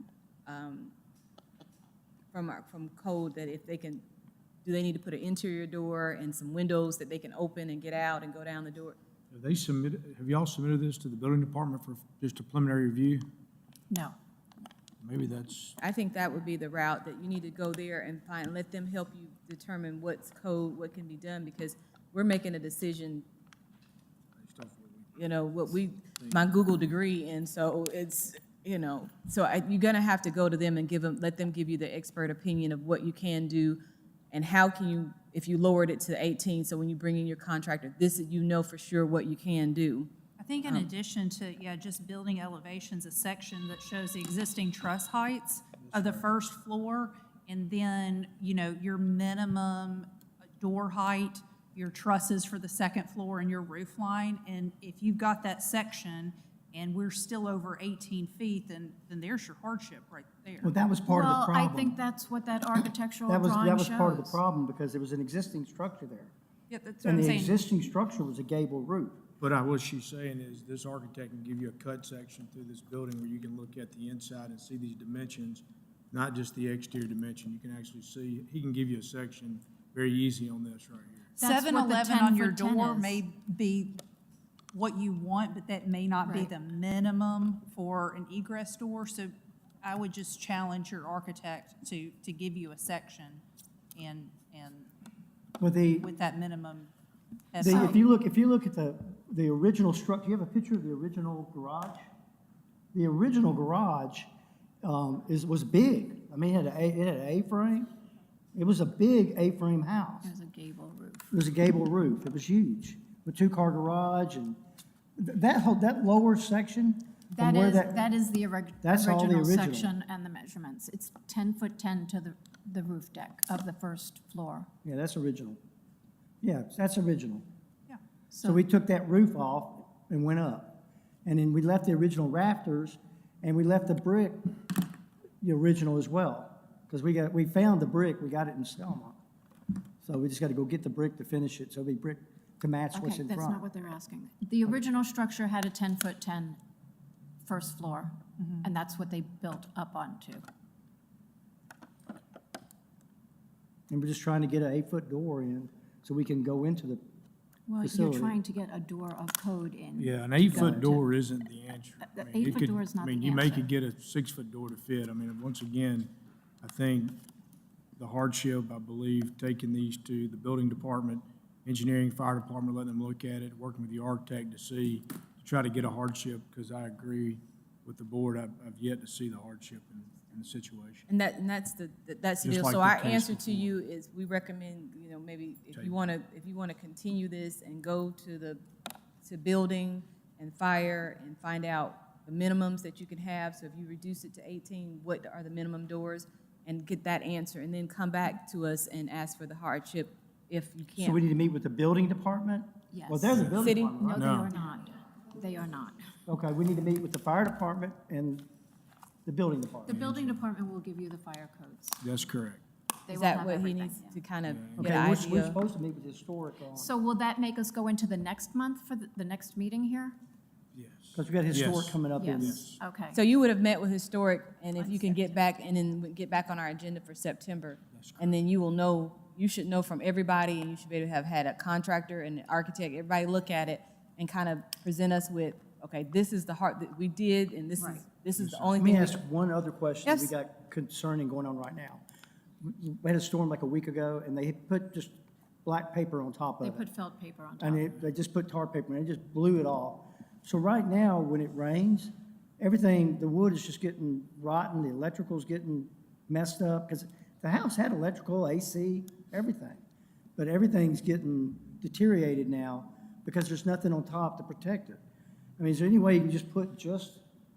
um, from our, from code that if they can, do they need to put an interior door and some windows that they can open and get out and go down the door? Have they submitted, have y'all submitted this to the building department for just a preliminary review? No. Maybe that's, I think that would be the route that you need to go there and find, let them help you determine what's code, what can be done, because we're making a decision, you know, what we, my Google degree, and so it's, you know, so I, you're gonna have to go to them and give them, let them give you the expert opinion of what you can do and how can you, if you lowered it to eighteen, so when you bring in your contractor, this, you know for sure what you can do. I think in addition to, yeah, just building elevations, a section that shows the existing truss heights of the first floor, and then, you know, your minimum door height, your trusses for the second floor and your roof line, and if you've got that section and we're still over 18 feet, then, then there's your hardship right there. Well, that was part of the Well, problem. I think that's what that architectural That was, drawing that shows. was part of the problem, because there was an existing structure there. Yeah, that's what And I'm the saying. existing structure was a gable roof. but I, what she's saying is this architect can give you a cut section through this building where you can look at the inside and see these dimensions, not just the exterior dimension. You can actually see, he can give you a section very easy on this right here. That's what the 7-Eleven on your 10 door is. may be what you want, but that may not be Right. the minimum for an egress door. So I would just challenge your architect to, to give you a section and, and Well, the, with that minimum. the, estimate. if you look, if you look at the, the original structure, you have a picture of the original garage? The original garage, um, is, was big. I mean, it had a, it had an A-frame. It was a big A-frame house. There's a gable roof. It was a gable roof. It was huge, with two-car garage and th- that whole, that lower section from That where is, that. that is the orig- That's all the original original. section and the measurements. It's 10 foot 10 to the, the roof deck of the first floor. Yeah, that's original. Yeah, that's original. Yeah. So we took that roof off and went up. And then we left the original rafters and we left the brick, the original as well. Because we got, we found the brick, we got it in Selma. So we just got to go get the brick to finish it, so it'll be brick to match what's Okay, in that's not front. what they're asking. The original structure had a 10 foot 10 first floor, and that's what they built up onto. And we're just trying to get an eight-foot door in so we can go into the, Well, you're Facility. trying to get a door of code in. Yeah, an eight-foot door isn't the answer. I The mean, it eight-foot could- door is not I mean, the you may answer. could get a six-foot door to fit. I mean, once again, I think the hardship, I believe, taking these to the building department, engineering, fire department, letting them look at it, working with the architect to see, to try to get a hardship, because I agree with the board, I've, I've yet to see the hardship in, in the situation. And that, and that's the, that- that's the Just deal. like So the our case answer to before. you is, we recommend, you know, maybe if you want to, if you want to continue this and go to the, to building and fire and find out the minimums that you can have. So if you reduce it to eighteen, what are the minimum doors? And get that answer, and then come back to us and ask for the hardship if you so we can't. need to meet with the building department? Well, Yes. they're the building City- department, No, right? they No. are not. They are not. Okay, we need to meet with the fire department and the building The department. building department will give you the fire codes. That's correct. They Is will that have what he everything, needs yeah. to kind of Okay, get an we're, we're idea? supposed to meet with historic on. So will that make us go into the next month for the, the next meeting here? Yes. Because we got historic Yes. coming up in Yes, okay. So you would have met with historic, and if you can get back, and then we get back on our agenda for September. And then you will know, you should know from everybody, and you should be able to have had a contractor and an architect, everybody look at it and kind of present us with, okay, this is the heart that we did, and this is, this is the only Let me thing. we- ask one other question that we Yes. got concerning going on right now. We we had a storm like a week ago, and they had put just black paper on top They of it. put felt paper on top. And it, they just put tar paper, and it just blew it off. So right now, when it rains, everything, the wood is just getting rotten, the electrical's getting messed up, because the house had electrical, AC, everything. But everything's getting deteriorated now because there's nothing on top to protect it. I mean, is there any way you can just put just